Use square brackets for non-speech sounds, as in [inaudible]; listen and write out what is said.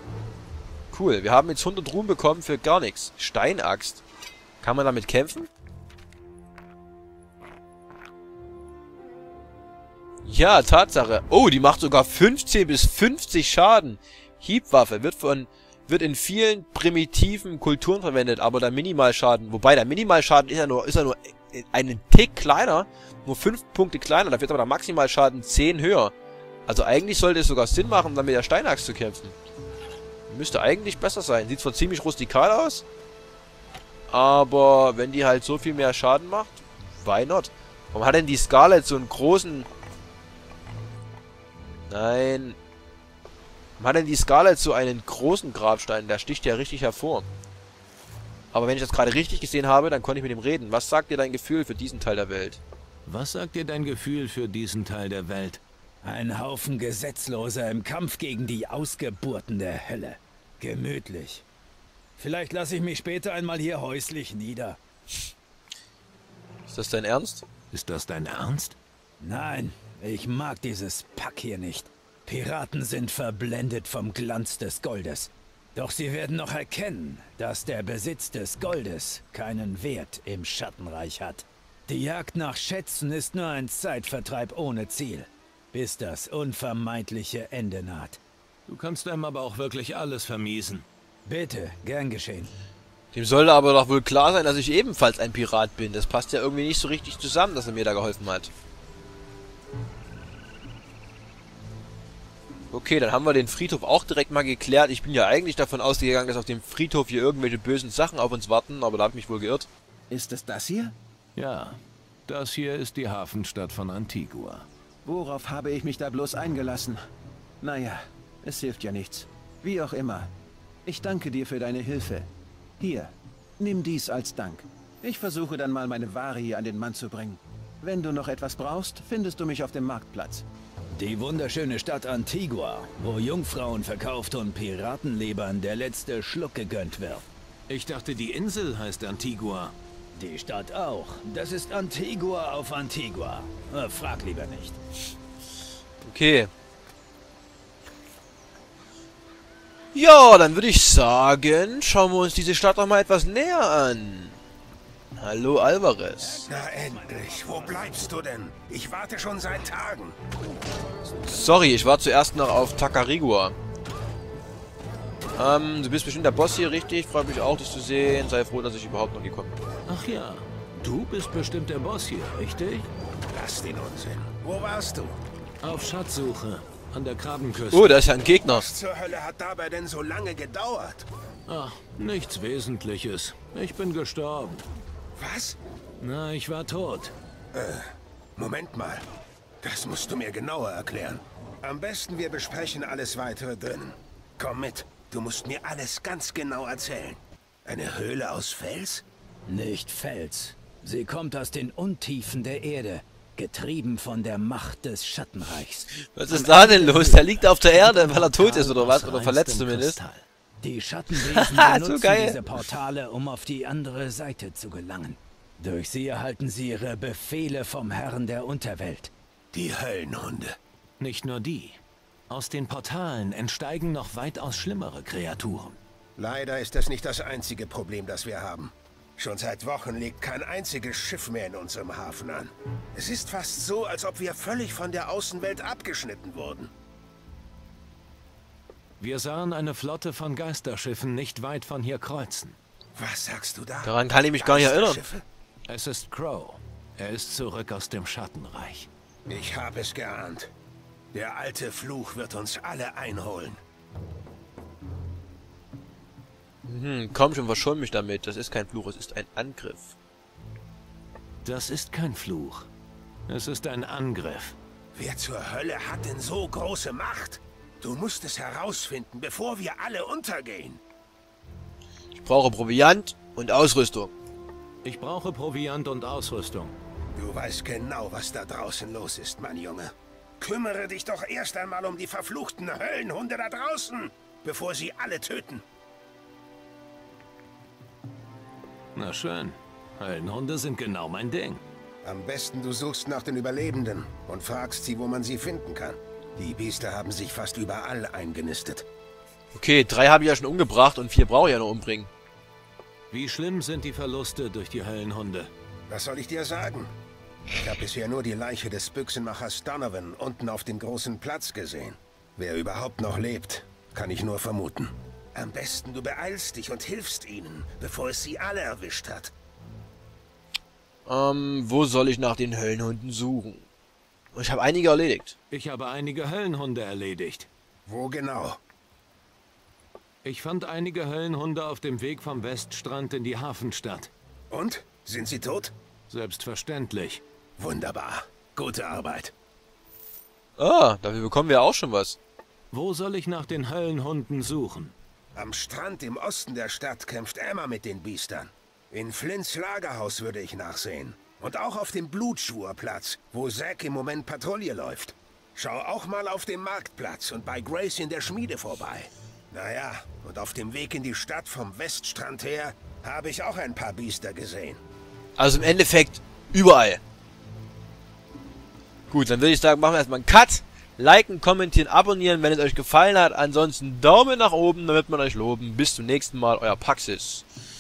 Cool. Wir haben jetzt 100 Ruhm bekommen für gar nichts. Steinaxt. Kann man damit kämpfen? Ja, Tatsache. Oh, die macht sogar 15 bis 50 Schaden. Hiebwaffe wird von wird in vielen primitiven Kulturen verwendet, aber der Minimalschaden, wobei der Minimalschaden ist ja nur ist ja nur einen Tick kleiner, nur 5 Punkte kleiner, da wird aber der Maximalschaden 10 höher. Also eigentlich sollte es sogar Sinn machen, dann mit der Steinaxt zu kämpfen. Müsste eigentlich besser sein. Sieht zwar ziemlich rustikal aus, aber wenn die halt so viel mehr Schaden macht, why not? Warum hat denn die Scarlet so einen großen Nein. Warum hat denn die Scarlet so einen großen Grabstein? Der sticht ja richtig hervor. Aber wenn ich das gerade richtig gesehen habe, dann konnte ich mit ihm reden. Was sagt dir dein Gefühl für diesen Teil der Welt? Was sagt dir dein Gefühl für diesen Teil der Welt? Ein Haufen Gesetzloser im Kampf gegen die Ausgeburten der Hölle. Gemütlich. Vielleicht lasse ich mich später einmal hier häuslich nieder. Ist das dein Ernst? Ist das dein Ernst? Nein, ich mag dieses Pack hier nicht. Piraten sind verblendet vom Glanz des Goldes. Doch sie werden noch erkennen, dass der Besitz des Goldes keinen Wert im Schattenreich hat. Die Jagd nach Schätzen ist nur ein Zeitvertreib ohne Ziel, bis das unvermeidliche Ende naht. Du kannst einem aber auch wirklich alles vermiesen. Bitte, gern geschehen. Dem sollte aber doch wohl klar sein, dass ich ebenfalls ein Pirat bin. Das passt ja irgendwie nicht so richtig zusammen, dass er mir da geholfen hat. Okay, dann haben wir den Friedhof auch direkt mal geklärt. Ich bin ja eigentlich davon ausgegangen, dass auf dem Friedhof hier irgendwelche bösen Sachen auf uns warten, aber da habe ich mich wohl geirrt. Ist es das hier? Ja, das hier ist die Hafenstadt von Antigua. Worauf habe ich mich da bloß eingelassen? Naja, es hilft ja nichts. Wie auch immer. Ich danke dir für deine Hilfe. Hier, nimm dies als Dank. Ich versuche dann mal meine Ware hier an den Mann zu bringen. Wenn du noch etwas brauchst, findest du mich auf dem Marktplatz. Die wunderschöne Stadt Antigua, wo Jungfrauen verkauft und Piratenlebern der letzte Schluck gegönnt wird. Ich dachte, die Insel heißt Antigua. Die Stadt auch. Das ist Antigua auf Antigua. Äh, frag lieber nicht. Okay. Ja, dann würde ich sagen, schauen wir uns diese Stadt noch mal etwas näher an. Hallo Alvarez. Na endlich, wo bleibst du denn? Ich warte schon seit Tagen. Sorry, ich war zuerst noch auf Takarigua. Ähm, du bist bestimmt der Boss hier, richtig? Freut mich auch, dich zu sehen. Sei froh, dass ich überhaupt noch gekommen bin. Ach ja, du bist bestimmt der Boss hier, richtig? Lass den Unsinn. Wo warst du? Auf Schatzsuche. An der Krabbenküste. Oh, da ist ja ein Gegner. Was zur Hölle hat dabei denn so lange gedauert? Ach, nichts Wesentliches. Ich bin gestorben. Was? Na, ich war tot. Moment mal. Das musst du mir genauer erklären. Am besten wir besprechen alles weitere drinnen. Komm mit. Du musst mir alles ganz genau erzählen. Eine Höhle aus Fels? Nicht Fels. Sie kommt aus den Untiefen der Erde, getrieben von der Macht des Schattenreichs. Was ist da denn los? Der liegt auf der Erde, weil er tot ist oder was? Oder verletzt zumindest. Die Schattenwesen [laughs] So benutzen geil. diese Portale, um auf die andere Seite zu gelangen. Durch sie erhalten sie ihre Befehle vom Herrn der Unterwelt. Die Höllenhunde. Nicht nur die. Aus den Portalen entsteigen noch weitaus schlimmere Kreaturen. Leider ist das nicht das einzige Problem, das wir haben. Schon seit Wochen legt kein einziges Schiff mehr in unserem Hafen an. Es ist fast so, als ob wir völlig von der Außenwelt abgeschnitten wurden. Wir sahen eine Flotte von Geisterschiffen nicht weit von hier kreuzen. Was sagst du da? Daran kann ich mich gar nicht erinnern. Geisterschiffe? Es ist Crow. Er ist zurück aus dem Schattenreich. Ich habe es geahnt. Der alte Fluch wird uns alle einholen. Hm, komm schon, verschon mich damit. Das ist kein Fluch, es ist ein Angriff. Das ist kein Fluch. Es ist ein Angriff. Wer zur Hölle hat denn so große Macht? Du musst es herausfinden, bevor wir alle untergehen. Ich brauche Proviant und Ausrüstung. Ich brauche Proviant und Ausrüstung. Du weißt genau, was da draußen los ist, mein Junge. Kümmere dich doch erst einmal um die verfluchten Höllenhunde da draußen, bevor sie alle töten. Na schön. Höllenhunde sind genau mein Ding. Am besten du suchst nach den Überlebenden und fragst sie, wo man sie finden kann. Die Biester haben sich fast überall eingenistet. Okay, drei habe ich ja schon umgebracht und vier brauche ich ja noch umbringen. Wie schlimm sind die Verluste durch die Höllenhunde? Was soll ich dir sagen? Ich habe bisher nur die Leiche des Büchsenmachers Donovan unten auf dem großen Platz gesehen. Wer überhaupt noch lebt, kann ich nur vermuten. Am besten du beeilst dich und hilfst ihnen, bevor es sie alle erwischt hat. Ähm, wo soll ich nach den Höllenhunden suchen? Ich habe einige erledigt. Ich habe einige Höllenhunde erledigt. Wo genau? Ich fand einige Höllenhunde auf dem Weg vom Weststrand in die Hafenstadt. Und? Sind sie tot? Selbstverständlich. Wunderbar. Gute Arbeit. Ah, dafür bekommen wir auch schon was. Wo soll ich nach den Höllenhunden suchen? Am Strand im Osten der Stadt kämpft Emma mit den Biestern. In Flints Lagerhaus würde ich nachsehen. Und auch auf dem Blutschwurplatz, wo Zack im Moment Patrouille läuft. Schau auch mal auf dem Marktplatz und bei Grace in der Schmiede vorbei. Naja, und auf dem Weg in die Stadt vom Weststrand her habe ich auch ein paar Biester gesehen. Also im Endeffekt überall. Gut, dann würde ich sagen, machen wir erstmal einen Cut. Liken, kommentieren, abonnieren, wenn es euch gefallen hat. Ansonsten Daumen nach oben, damit man euch loben. Bis zum nächsten Mal, euer Paxis.